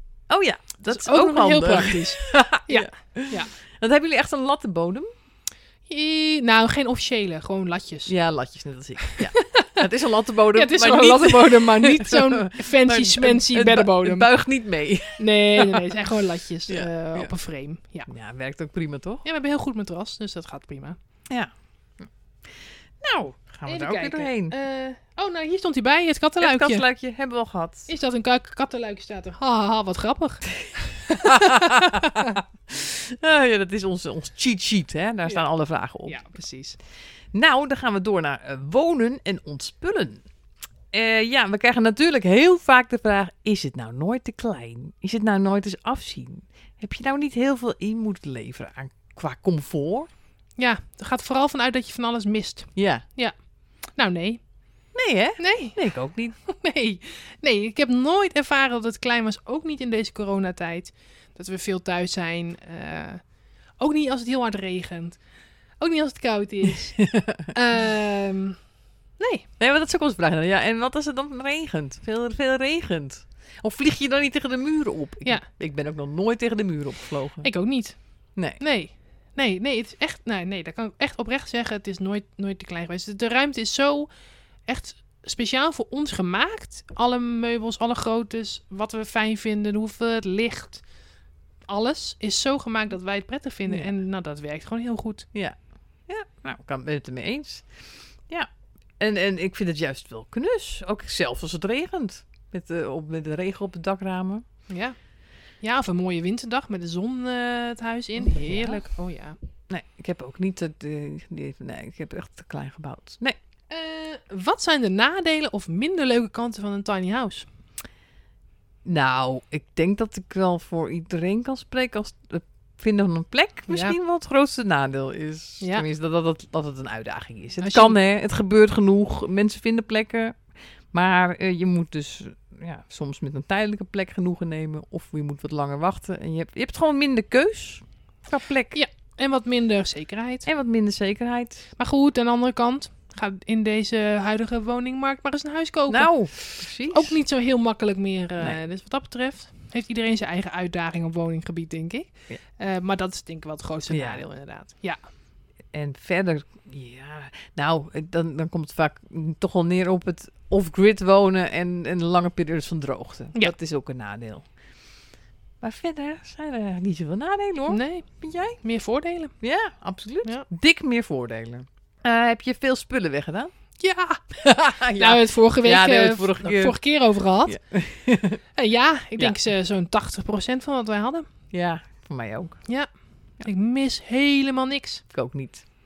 Oh ja, dat, is ook, nog heel handig. praktisch. ja. ja. Want hebben jullie echt een lattenbodem? Eh, nou, geen officiële, gewoon latjes. Ja, latjes net als ik. Ja. het is een lattenbodem, Ja, het is maar wel een niet- lattenbodem, maar niet zo'n maar fancy, het- smancy het bu- beddenbodem. Het buigt niet mee. Nee, nee, nee, het zijn gewoon latjes Ja, eh, ja. op een frame. Ja. Ja, werkt ook prima, toch? ja, we hebben heel goed matras, dus dat gaat prima. Nou, gaan we Even daar ook weer kijken. doorheen. Eh, oh, nou, hier stond hij bij, het Het kattenluikje. kastluikje hebben we al gehad. Is dat een ka- kattenluikje, staat er. Hahaha, wat grappig. Ah, ja, dat is ons, ons cheat sheet, hè? Daar Ja. staan alle vragen op. Ja, precies. Nou, dan gaan we door naar eh, wonen en ontspullen. Eh, ja, we krijgen natuurlijk heel vaak de vraag: is het nou nooit te klein? Is het nou nooit eens afzien? Heb je nou niet heel veel in moeten leveren aan qua comfort? Ja, het gaat vooral vanuit dat je van alles mist. Ja. Nou, nee. Nee, hè? Nee, Nee, ik ook niet. nee. Nee, ik heb nooit ervaren dat het klein was. Ook niet in deze coronatijd. Dat we veel thuis zijn. eh, ook niet als het heel hard regent. Ook niet als het koud is. Ehm, nee. Nee, maar dat is ook onze vraag. dan. Ja, en wat als het dan regent? Veel, veel regent. Of vlieg je dan niet tegen de muren op? Ik, Ja. ik ben ook nog nooit tegen de muren opgevlogen. Ik ook niet. Nee. Nee. Nee, nee, het is echt. Nee, nee, dat kan ik echt oprecht zeggen. Het is nooit, nooit te klein geweest. De ruimte is zo echt speciaal voor ons gemaakt. Alle meubels, alle groottes, wat we fijn vinden, hoeveel het licht. Alles is zo gemaakt dat wij het prettig vinden. Ja. En nou, dat werkt gewoon heel goed. Ja. Ja, nou, ik kan ben het ermee eens. Ja. En, en ik vind het juist wel knus. Ook zelfs als het regent. Met de, op, met de regen op de dakramen. Ja. Ja, of een mooie winterdag met de zon eh, het huis in. Ja. Heerlijk. Oh ja. Nee, ik heb ook niet het... eh, die- nee, ik heb echt te klein gebouwd. Nee. Eh, wat zijn de nadelen of minder leuke kanten van een tiny house? Nou, ik denk dat ik wel voor iedereen kan spreken als het vinden van een plek misschien wel het grootste nadeel is. Ja. Tenminste, dat, dat, dat, dat het een uitdaging is. Het Als je- kan, hè. Het gebeurt genoeg. Mensen vinden plekken. Maar eh, je moet dus eh, ja, soms met een tijdelijke plek genoegen nemen. Of je moet wat langer wachten. En je hebt, je hebt gewoon minder keus qua plek. Ja. En wat minder zekerheid. En wat minder zekerheid. Maar goed, aan de andere kant, ga in deze huidige woningmarkt maar eens een huis kopen. Nou, precies. Ook niet zo heel makkelijk meer. eh, Nee. Dus wat dat betreft heeft iedereen zijn eigen uitdaging op woninggebied, denk ik. Ja. Eh, maar dat is denk ik wel het grootste Ja. nadeel, inderdaad. Ja, En verder, ja, nou, dan, dan komt het vaak toch wel neer op het off-grid wonen en, en lange periodes van droogte. Ja. Dat is ook een nadeel. Maar verder zijn er eigenlijk niet zoveel nadelen hoor, nee, vind jij? meer voordelen. Ja, absoluut. Ja. Dik meer voordelen. Eh, heb je veel spullen weggedaan? Ja, ja. daar hebben we het vorige week, Ja, daar hebben we het eh, vorige v- keer- vorige keer over gehad. Ja. Ja, ja ik denk ze- zo'n 80% van wat wij hadden. ja, voor mij ook. Ik mis helemaal niks. Ik ook niet.